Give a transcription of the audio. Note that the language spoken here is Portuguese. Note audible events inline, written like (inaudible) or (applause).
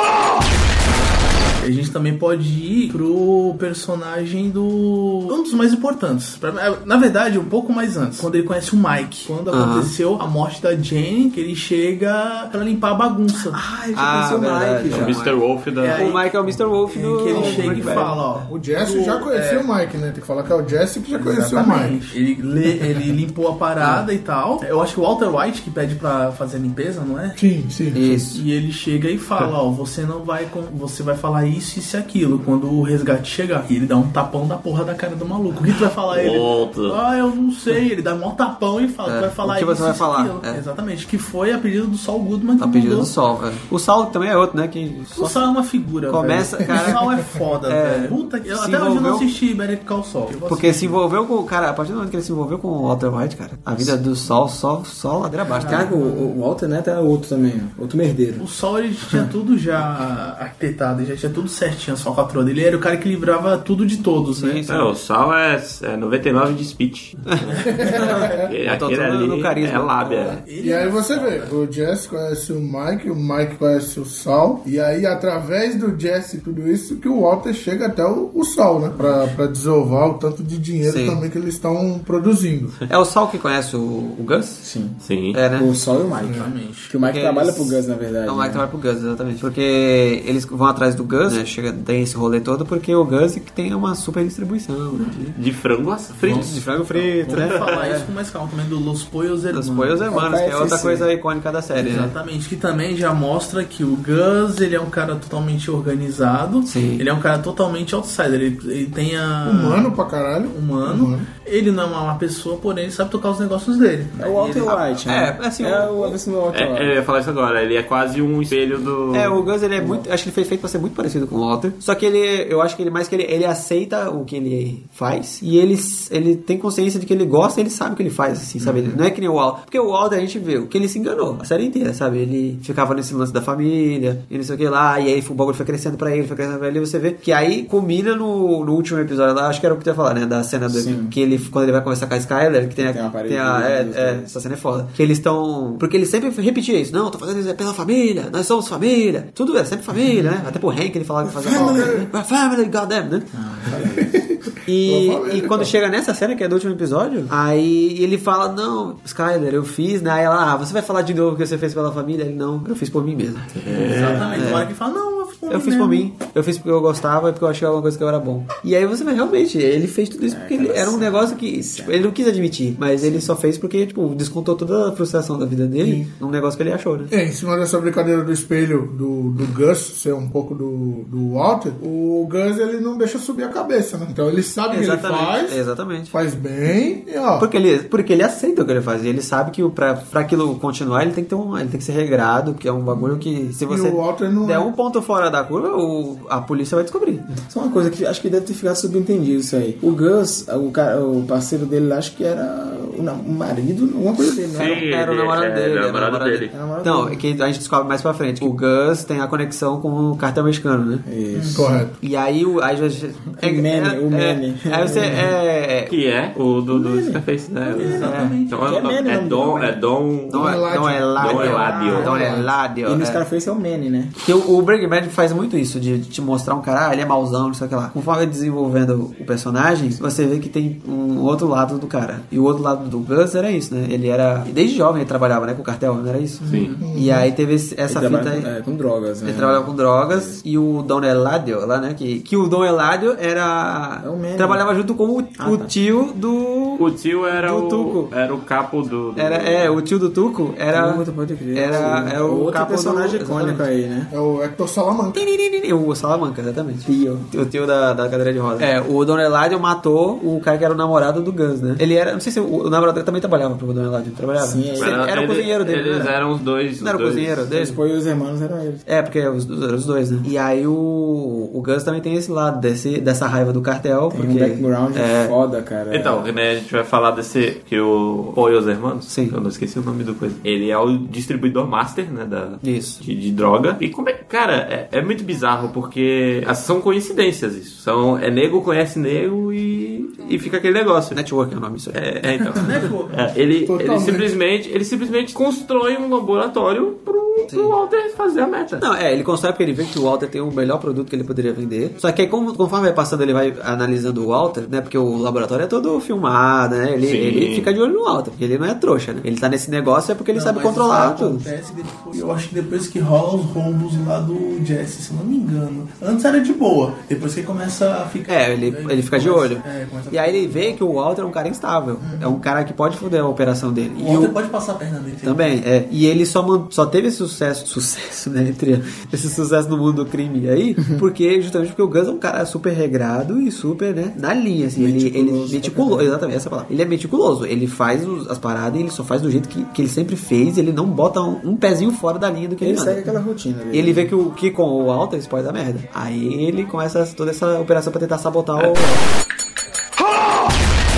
A gente também pode ir pro personagem do. Um dos mais importantes. Pra- Na verdade, um pouco mais antes. Quando ele conhece o Mike. Quando aconteceu a morte da Jane, que ele chega pra limpar a bagunça. Ah, ele Ah, verdade. O Mr. Wolf da. É, O Mike é o Mr. Wolf do... que ele chega Breaking e Bad. fala, ó. O Jesse já conhecia o Mike, né? Tem que falar que é o Jesse que já conheceu o Mike. Exatamente. Ele, lê- ele limpou a parada e tal. Eu acho que o Walter White que pede pra fazer a limpeza, não é? Sim, sim. Isso. E ele chega e fala, ó, você não vai com... você vai falar isso, isso e aquilo quando o resgate chegar. E ele dá um tapão da porra da cara do maluco. O que tu vai falar a ele? Outro. Ah, eu não sei. Ele dá um maior tapão e fala, É, tu vai falar o que isso, você vai isso e falar, aquilo. é. Exatamente, que foi a pedido do Saul Goodman que A pedido mandou. do Tá Sol. é. O Sal também é outro, né? Que O Saul é uma figura, Começa, velho. cara- O Saul é foda, É. velho. Puta que... eu- Se Até hoje eu não envolveu- assisti Better Call Saul. Eu vou Porque assistir. se envolveu com. Cara, a partir do momento que ele se envolveu com o Walter White, cara, a vida do Sol só, só ladeira abaixo. Cara, Caraca, o, o Walter Neto é outro também, ó. outro merdeiro. O Sol ele tinha tudo já arquitetado, ele já tinha tudo certinho, a sua patroa dele. Ele era o cara que livrava tudo de todos, né? sim. É, o Sal é, é 99 (laughs) de speech. Aquele Botou tudo ali no carisma. é lábia. E é aí você vê, o Jesse conhece o Mike, o Mike conhece o Sal, e aí através do Jesse e tudo isso que o Walter chega até o, o Sal, né? Pra, pra desovar o tanto de dinheiro Sim. também que eles estão produzindo. é o Sol que conhece o, o Gus? Sim. Sim. É, né? O Sol e o Mike. Que o Mike trabalha pro Gus, na verdade. É o Mike né? trabalha pro Gus, exatamente. Porque eles vão atrás do Gus, né? Chega, tem esse rolê todo, porque o Gus é que tem uma super distribuição né, de De frango a frito. de frango frito, Vamos né? falar isso com mais calma também do Los Poyos Os Hermanos. Poios Hermanos, que é outra Parece coisa icônica da série, né? Exatamente, que também já mostra que o Gus ele é um cara totalmente organizado, Sim. ele é um cara totalmente outsider, ele, ele tem a. Humano pra caralho. humano. Ele não é uma má pessoa, porém ele sabe tocar os negócios dele. É o Walter White, né? é, assim, É o- o avesso do Walter É, White. eu ia falar isso agora, ele é quase um espelho do. É, o Gus ele é muito. Acho que ele foi feito pra ser muito parecido com o Walter. Só que ele. Eu acho que ele mais que ele. Ele aceita o que ele faz. E ele, ele tem consciência de que ele gosta ele sabe o que ele faz, assim, sabe? Ele não é que nem o Walter. Porque o Walter a gente viu que ele se enganou a série inteira, sabe? Ele ficava nesse lance da família e não sei o que lá. E aí o bagulho foi crescendo pra ele, foi crescendo pra ele. E você vê que aí combina no, no último episódio lá. Acho que era o que tu ia falar, né? Da cena do. Sim. Que ele. Quando ele vai conversar com a Skyler, que tem a. Tem uma parede tem a- é, dos é, dois. essa cena é foda. Que eles estão. Porque ele sempre repetia isso. Não, eu tô fazendo isso é pela família, nós somos família. Tudo é sempre família, né? Até pro Hank ele falava que fazia mal. Né? We're family, goddamn, né? (laughs) E, e quando chega nessa cena, que é do último episódio, aí ele fala: Não, Skyler, eu fiz, né? Aí ela, ah, você vai falar de novo o que você fez pela família? Ele, não, eu fiz por mim mesmo. Exatamente. Agora que fala, não, eu fiz por é. Eu mim fiz mesmo. por mim, eu fiz porque eu gostava e porque eu achei alguma coisa que eu era bom. E aí você vê, realmente, ele fez tudo isso porque ele era um negócio que tipo, ele não quis admitir, mas ele só fez porque, tipo, descontou toda a frustração da vida dele num negócio que ele achou, né? É, em cima dessa brincadeira do espelho do, do Gus ser um pouco do, do Walter, o Gus ele não deixa subir a cabeça, né? Então ele sabe o que ele faz, exatamente. faz bem e ó. Porque ele, porque ele aceita o que ele faz, e ele sabe que o- pra, pra aquilo continuar ele tem que ter um, ele tem que ser regrado, porque é um bagulho que se você o Walter não der é. um ponto fora da curva, o- a polícia vai descobrir. Só uma coisa que acho que deve ter ficado subentendido isso aí. O Gus, o, cara, o parceiro dele lá, acho que era o nam- o marido, alguma coisa dele, não era? Sim, Era o ele- namorado é, dele. era o era o namorado dele. Era o namorado Não, dele. é que a gente descobre mais pra frente. O Gus tem a conexão com o cartel mexicano, né? Isso. Correto. E aí, o, aí já- é, O meme, é- o é- meme. aí você é. Que é o do, do Scarface, né? Então Que é, é meme, é não, Dom. não, É Dom. Não é, não é Não é Ládio. Ládio. Não é Ládio. E no é. Scarface é o Manny, né? Porque o, o Breaking Bad faz muito isso, de te mostrar um cara, ah, ele é mauzão, não sei o que lá. Conforme vai desenvolvendo o personagem, você vê que tem um outro lado do cara. E o outro lado do Gus era isso, né? Ele era. Desde jovem ele trabalhava, né? Com o cartel, não era isso? Sim. E aí teve esse- essa ele fita trabalha aí. com, é, com drogas, né? Ele trabalhava com drogas e o Don Eladio lá, né? Que, que o Don Eladio era. É o mesmo. trabalhava junto com o, Ah, o tá. tio do. O tio era Do o. Tuco. Era o capo do. do- Era, é, o tio do Tuco era. Puta, pode crer. Era. É o outro capo personagem do, icônico exatamente. aí, né? É o Hector Salamanca. O Salamanca, exatamente. Tio. O tio da, da cadeira de roda. É, o Don Eladio matou o cara que era o namorado do Guns, né? Ele era. Não sei se o, o namorado dele também trabalhava pro Don Eladio. Trabalhava? Sim, ele- Ele era, o eles- cozinheiro dele. Eles não era? eram os dois. Não era o os dois. cozinheiro Eles dele? põem os irmãos, eram eles. É, porque os, os- eram os dois, né? E aí o, o Gus também tem esse lado, desse, dessa raiva do cartel. Tem um porque, background é, foda, cara. Então, né, a gente vai falar desse que o Poyos Hermanos, Sim. eu não esqueci o nome do coisa. Ele é o distribuidor master, né, da Isso. De, de droga. E como é, cara, é, é muito bizarro porque ah, são coincidências isso. São é nego conhece nego e e fica aquele negócio. Network é o nome disso aí. É, é, então. É, ele, ele Totalmente. simplesmente ele simplesmente constrói um laboratório pro pro Walter fazer a meta. Não, é, ele constrói porque ele vê que o Walter tem o melhor produto que ele poderia vender. Só que aí, como- conforme vai passando, ele vai analisando o Walter, né? Porque o laboratório é todo filmado, né? Ele, Sim. ele fica de olho no Walter, porque ele não é trouxa, né? Ele tá nesse negócio é porque ele Não, sabe mas É, isso controlar tudo. acontece depois- Eu acho que depois que rola os roubos lá do Jesse, se eu não me engano. Antes era de boa, depois que ele começa a ficar. É, ele, ele fica de começa- olho. é, começa a E aí ele vê que o Walter é um cara instável. É um cara que pode foder a operação dele. O E Walter o- pode passar a perna dele. Também, é. E ele só, man- só teve esse sucesso, (laughs) sucesso, né? Entre esse sucesso no mundo do crime aí, porque justamente porque o Gus é um cara super regrado e super, né? Na linha, assim. Ele, ele meticuloso, exatamente, essa é a palavra. Ele é meticuloso. Ele faz os- as paradas e ele só faz do jeito que, que ele sempre fez. Ele não bota um, um pezinho fora da linha do que ele, Ele manda. segue aquela rotina ali. Ele vê que, o, que com o Walter isso pode dar merda. Aí ele começa essa- toda essa operação pra tentar sabotar o.